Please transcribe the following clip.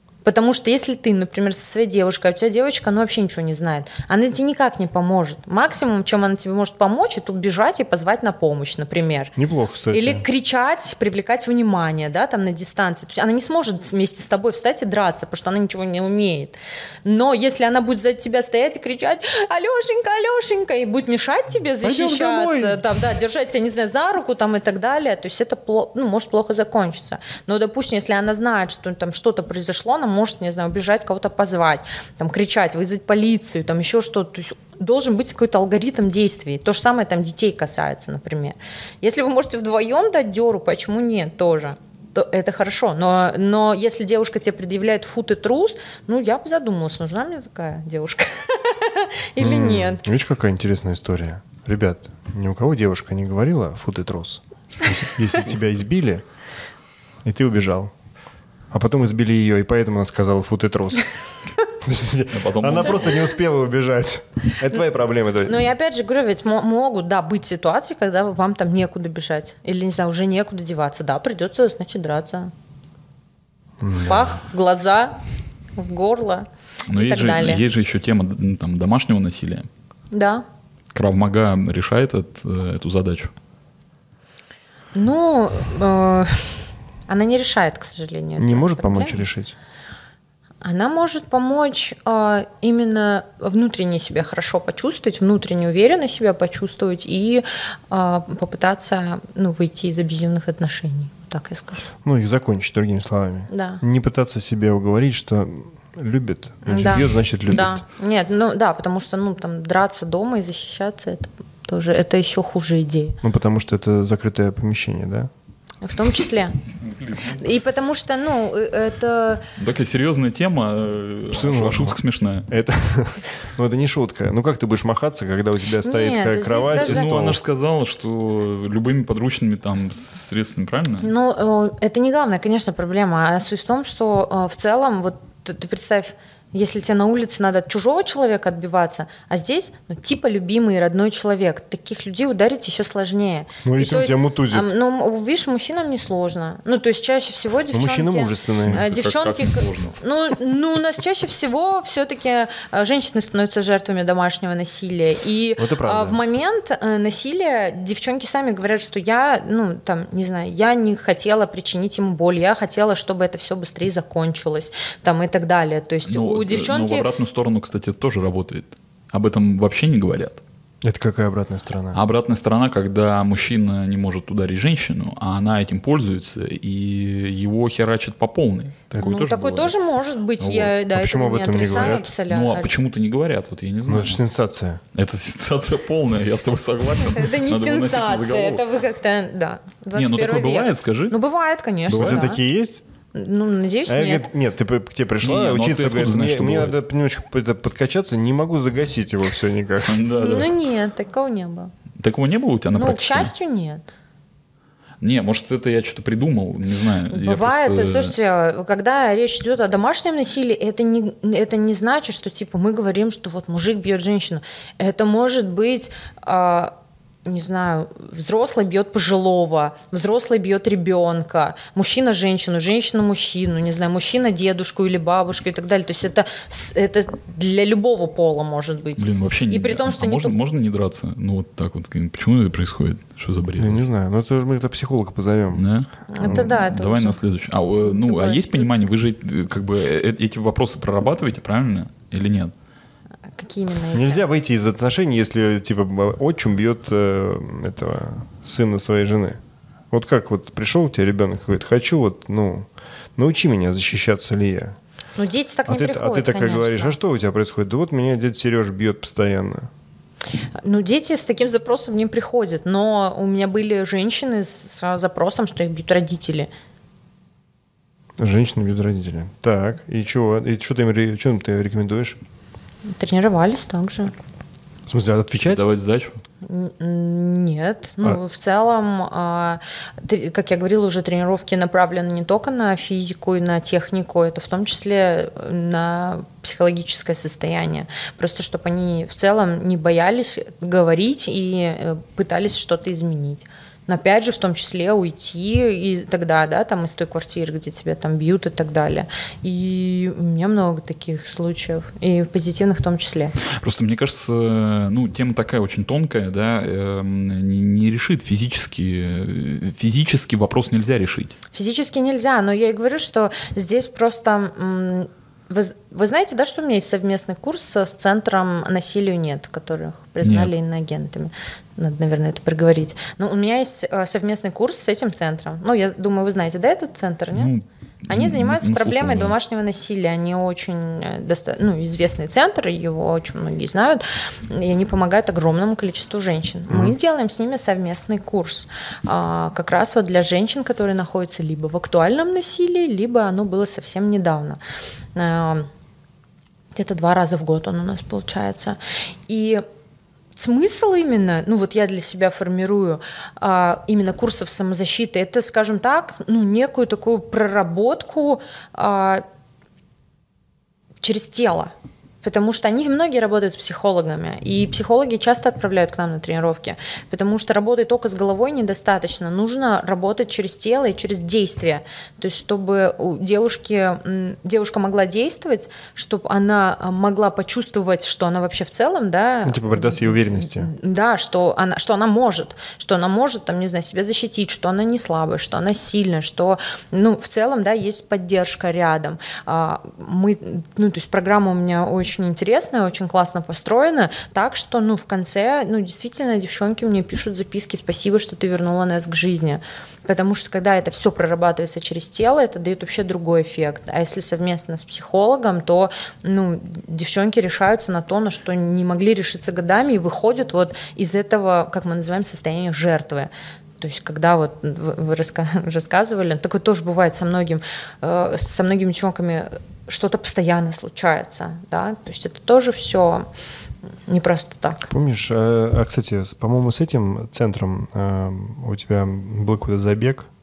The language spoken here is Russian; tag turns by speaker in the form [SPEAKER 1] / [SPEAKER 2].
[SPEAKER 1] Потому что если ты, например, со своей девушкой, а у тебя девочка, она вообще ничего не знает, она тебе никак не поможет. Максимум, чем она тебе может помочь, это убежать и позвать на помощь, например.
[SPEAKER 2] Неплохо, кстати.
[SPEAKER 1] Или кричать, привлекать внимание, да, там на дистанции. То есть она не сможет вместе с тобой встать и драться, потому что она ничего не умеет. Но если она будет за тебя стоять и кричать, Алешенька, Алешенька, и будет мешать тебе
[SPEAKER 2] Пойдем домой.
[SPEAKER 1] защищаться, там, да, держать тебя, не знаю, за руку там и так далее, то есть это пло- ну, может плохо закончиться. Но, допустим, если она знает, что там что-то произошло, она может, не знаю, убежать, кого-то позвать, там, кричать, вызвать полицию, там, еще что-то. То есть должен быть какой-то алгоритм действий. То же самое там детей касается, например. Если вы можете вдвоем дать деру, почему нет тоже? то это хорошо, но, но если девушка тебе предъявляет фу ты трус, ну я бы задумалась, нужна мне такая девушка или
[SPEAKER 2] М,
[SPEAKER 1] нет.
[SPEAKER 2] Видишь, какая интересная история. Ребят, ни у кого девушка не говорила, фу ты трос. Если тебя избили, и ты убежал. А потом избили ее, и поэтому она сказала, фу ты трос.
[SPEAKER 3] потом-
[SPEAKER 2] Она просто не успела убежать. А Это твои проблемы,
[SPEAKER 1] Ну и
[SPEAKER 2] Дой.
[SPEAKER 1] опять же говорю, ведь мо- могут, да, быть ситуации, когда вам там некуда бежать. Или, не знаю, уже некуда деваться. Да, придется, значит, драться. В пах, в глаза, в горло
[SPEAKER 2] Ну,
[SPEAKER 3] Но
[SPEAKER 1] и
[SPEAKER 3] есть
[SPEAKER 1] так
[SPEAKER 3] же,
[SPEAKER 1] далее.
[SPEAKER 3] есть же еще тема м, там, домашнего насилия.
[SPEAKER 1] Да.
[SPEAKER 3] Кравмага решает эт- э, эту задачу.
[SPEAKER 1] Ну, э, она не решает, к сожалению.
[SPEAKER 2] Не
[SPEAKER 1] эту
[SPEAKER 2] может помочь
[SPEAKER 1] проблему.
[SPEAKER 2] решить?
[SPEAKER 1] Она может помочь э, именно внутренне себя хорошо почувствовать, внутренне уверенно себя почувствовать и э, попытаться ну, выйти из абьюзивных отношений. Вот Так я скажу.
[SPEAKER 2] Ну, их закончить, другими словами.
[SPEAKER 1] Да.
[SPEAKER 2] Не пытаться себе уговорить, что любит. Значит,
[SPEAKER 1] Да.
[SPEAKER 2] бьет, значит, любит.
[SPEAKER 1] Да. Нет, ну да, потому что ну там драться дома и защищаться это тоже это еще хуже идея.
[SPEAKER 2] Ну, потому что это закрытое помещение, да?
[SPEAKER 1] В том числе. И потому что, ну, э, это
[SPEAKER 3] Такая серьезная тема, э,
[SPEAKER 2] Всё ну,
[SPEAKER 3] а шу-
[SPEAKER 2] равно.
[SPEAKER 3] а шутка смешная.
[SPEAKER 2] Это, ну, это не шутка. Ну, как ты будешь махаться, когда у тебя стоит
[SPEAKER 1] Нет,
[SPEAKER 2] ка-
[SPEAKER 1] здесь
[SPEAKER 2] кровать и
[SPEAKER 1] даже-
[SPEAKER 2] стол?
[SPEAKER 3] Ну, она же сказала, что любыми подручными там средствами, правильно?
[SPEAKER 1] Ну, э, это не главная, конечно, проблема. А суть в том, что э, в целом, вот ты, ты представь, если тебе на улице надо от чужого человека отбиваться, а здесь, ну, типа любимый и родной человек, таких людей ударить еще сложнее.
[SPEAKER 2] Ну,
[SPEAKER 1] И
[SPEAKER 2] если
[SPEAKER 1] то
[SPEAKER 2] он
[SPEAKER 1] есть,
[SPEAKER 2] тебя мутузит.
[SPEAKER 1] а, ну, м, видишь, мужчинам несложно. Ну, то есть чаще всего
[SPEAKER 2] Ну,
[SPEAKER 1] девчонки...
[SPEAKER 2] мужчины мужественные.
[SPEAKER 1] Э,
[SPEAKER 3] Как-
[SPEAKER 1] Девчонки,
[SPEAKER 3] как сложно?
[SPEAKER 1] ну, ну, у нас чаще всего все-таки женщины становятся жертвами домашнего насилия. И
[SPEAKER 2] Вот и правда.
[SPEAKER 1] а, в момент э, насилия девчонки сами говорят, что я, ну, там, не знаю, я не хотела причинить ему боль, я хотела, чтобы это все быстрее закончилось, там, и так далее. То есть
[SPEAKER 3] Ну, вот, э,
[SPEAKER 1] у девчонки...
[SPEAKER 3] Но в обратную сторону, кстати, это тоже работает. Об этом вообще не говорят.
[SPEAKER 2] Это какая обратная сторона?
[SPEAKER 3] А обратная сторона, когда мужчина не может ударить женщину, а она этим пользуется, и его херачит по полной. Такое
[SPEAKER 1] ну,
[SPEAKER 3] тоже
[SPEAKER 1] такое
[SPEAKER 3] бывает. Ну
[SPEAKER 1] тоже может быть. Я,
[SPEAKER 3] Вот.
[SPEAKER 1] да,
[SPEAKER 2] А
[SPEAKER 1] этого
[SPEAKER 2] почему об этом не
[SPEAKER 1] отрицаю
[SPEAKER 2] говорят?
[SPEAKER 1] абсолютно.
[SPEAKER 3] Ну, а почему-то не говорят, вот я не
[SPEAKER 2] Ну,
[SPEAKER 3] знаю.
[SPEAKER 2] это же сенсация.
[SPEAKER 3] Это сенсация полная, я с тобой согласен.
[SPEAKER 1] Это не
[SPEAKER 3] Надо выносить на
[SPEAKER 1] сенсация,
[SPEAKER 3] заголовок.
[SPEAKER 1] это вы как-то, да,
[SPEAKER 3] Не, ну
[SPEAKER 1] 21
[SPEAKER 3] такое
[SPEAKER 1] век.
[SPEAKER 3] бывает, скажи. Э,
[SPEAKER 1] Ну, бывает, конечно,
[SPEAKER 2] У тебя
[SPEAKER 1] да.
[SPEAKER 2] такие есть?
[SPEAKER 1] Ну, надеюсь,
[SPEAKER 2] А я,
[SPEAKER 1] нет.
[SPEAKER 2] говорит, нет, ты п- к тебе
[SPEAKER 3] Не,
[SPEAKER 2] пришла
[SPEAKER 3] ну, а ты
[SPEAKER 2] учиться,
[SPEAKER 3] откуда
[SPEAKER 2] говорит,
[SPEAKER 3] знаешь,
[SPEAKER 2] мне,
[SPEAKER 3] что
[SPEAKER 2] мне
[SPEAKER 3] бывает?
[SPEAKER 2] надо немножечко п- это подкачаться, не могу загасить его все никак.
[SPEAKER 3] Да, да.
[SPEAKER 1] Ну нет, такого не было.
[SPEAKER 3] Такого не было у тебя на
[SPEAKER 1] ну, к
[SPEAKER 3] практике?
[SPEAKER 1] счастью, нет.
[SPEAKER 3] Не, может, это я что-то придумал, не знаю. я
[SPEAKER 1] Бывает,
[SPEAKER 3] просто-
[SPEAKER 1] слушайте, когда речь идет о домашнем насилии, это не, это не значит, что типа мы говорим, что вот мужик бьет женщину. Это может быть, а, не знаю, взрослый бьет пожилого, взрослый бьет ребенка, мужчина женщину, женщина мужчину, не знаю, мужчина дедушку или бабушку и так далее. То есть это, с- это для любого пола может быть.
[SPEAKER 3] Блин, вообще не...
[SPEAKER 1] И при том,
[SPEAKER 3] а
[SPEAKER 1] что не
[SPEAKER 3] можно,
[SPEAKER 1] только-
[SPEAKER 3] можно не драться? Ну, вот так вот. Почему это происходит? Что за бред?
[SPEAKER 2] Я не знаю, но это мы это психолога позовем.
[SPEAKER 3] Да?
[SPEAKER 1] Это да, это
[SPEAKER 3] Давай
[SPEAKER 1] уже.
[SPEAKER 3] на следующий. А, э, ну, а
[SPEAKER 1] Давай.
[SPEAKER 3] есть понимание, вы же э, как бы э, э, эти вопросы прорабатываете, правильно? Или нет?
[SPEAKER 1] Какие именно эти?
[SPEAKER 2] Нельзя выйти из отношений, если типа б- отчим бьет э, этого сына своей жены. Вот как вот пришел у тебя ребенок и говорит, хочу вот, ну, научи меня защищаться ли я.
[SPEAKER 1] Ну, дети так
[SPEAKER 2] А
[SPEAKER 1] не
[SPEAKER 2] ты, а
[SPEAKER 1] приходят,
[SPEAKER 2] ты такая
[SPEAKER 1] конечно.
[SPEAKER 2] говоришь, а что у тебя происходит? Да вот меня дед Сереж бьет постоянно.
[SPEAKER 1] Ну, дети с таким запросом не приходят, но у меня были женщины с с запросом, что их бьют родители.
[SPEAKER 2] Женщины бьют родители. Так, и чего? И что ты им ре- чё ты рекомендуешь?
[SPEAKER 1] Тренировались также.
[SPEAKER 2] В смысле, отвечать?
[SPEAKER 3] Давать сдачу?
[SPEAKER 1] М, м, Нет, ну
[SPEAKER 2] А.
[SPEAKER 1] в целом, а, тре- как я говорила, уже тренировки направлены не только на физику и на технику, это в том числе э, на психологическое состояние. Просто чтобы они в целом не боялись говорить и э, пытались что-то изменить. Но опять же, в том числе уйти и тогда, да, там из той квартиры, где тебя там бьют и так далее. И у меня много таких случаев, и позитивных в том числе.
[SPEAKER 3] Просто мне кажется, ну, тема такая очень тонкая, да, эм, не не решит физически, э, физически вопрос нельзя решить.
[SPEAKER 1] Физически нельзя, но я и говорю, что здесь просто... м, Вы, вы знаете, да, что у меня есть совместный курс с Центром насилию нет, которых признали иноагентами. Надо, наверное, это проговорить. Но у меня есть э, совместный курс с этим центром. Ну, я думаю, вы знаете, да, этот центр, нет?
[SPEAKER 3] Ну,
[SPEAKER 1] Они
[SPEAKER 3] м,
[SPEAKER 1] занимаются
[SPEAKER 3] на слуху,
[SPEAKER 1] проблемой
[SPEAKER 3] да.
[SPEAKER 1] домашнего насилия. Они очень э, доста- ну, известный центр, его очень многие знают. И они помогают огромному количеству женщин. Мы делаем с ними совместный курс. а, как раз вот для женщин, которые находятся либо в актуальном насилии, либо оно было совсем недавно. Эм, где-то два раза в год он у нас получается. И смысл именно, ну вот я для себя формирую а, именно курсов самозащиты, это, скажем так, ну некую такую проработку а, через тело. Потому что они многие работают с психологами, и психологи часто отправляют к нам на тренировки, потому что работать только с головой недостаточно, нужно работать через тело и через действие, то есть чтобы у девушки, м, девушка могла действовать, чтобы она а, могла почувствовать, что она вообще в целом, да,
[SPEAKER 2] Ну, типа придаст ей уверенности.
[SPEAKER 1] да, что она, что она может, что она может, там, не знаю, себя защитить, что она не слабая, что она сильная, что, ну, в целом, да, есть поддержка рядом. А, мы, ну, то есть программа у меня очень интересная, очень классно построена, так что, ну, в конце, ну, действительно, девчонки мне пишут записки, спасибо, что ты вернула нас к жизни. Потому что когда это все прорабатывается через тело, это дает вообще другой эффект. А если совместно с психологом, то ну, девчонки решаются на то, на что не могли решиться годами, и выходят вот из этого, как мы называем, состояния жертвы. То есть, когда вот вы вы раска- рассказывали, такое тоже бывает со многим, э, со многими девчонками что-то постоянно случается, да, то есть это тоже все не просто так.
[SPEAKER 2] Помнишь, э, а, кстати, с- по-моему, с этим центром э, у тебя был какой-то забег,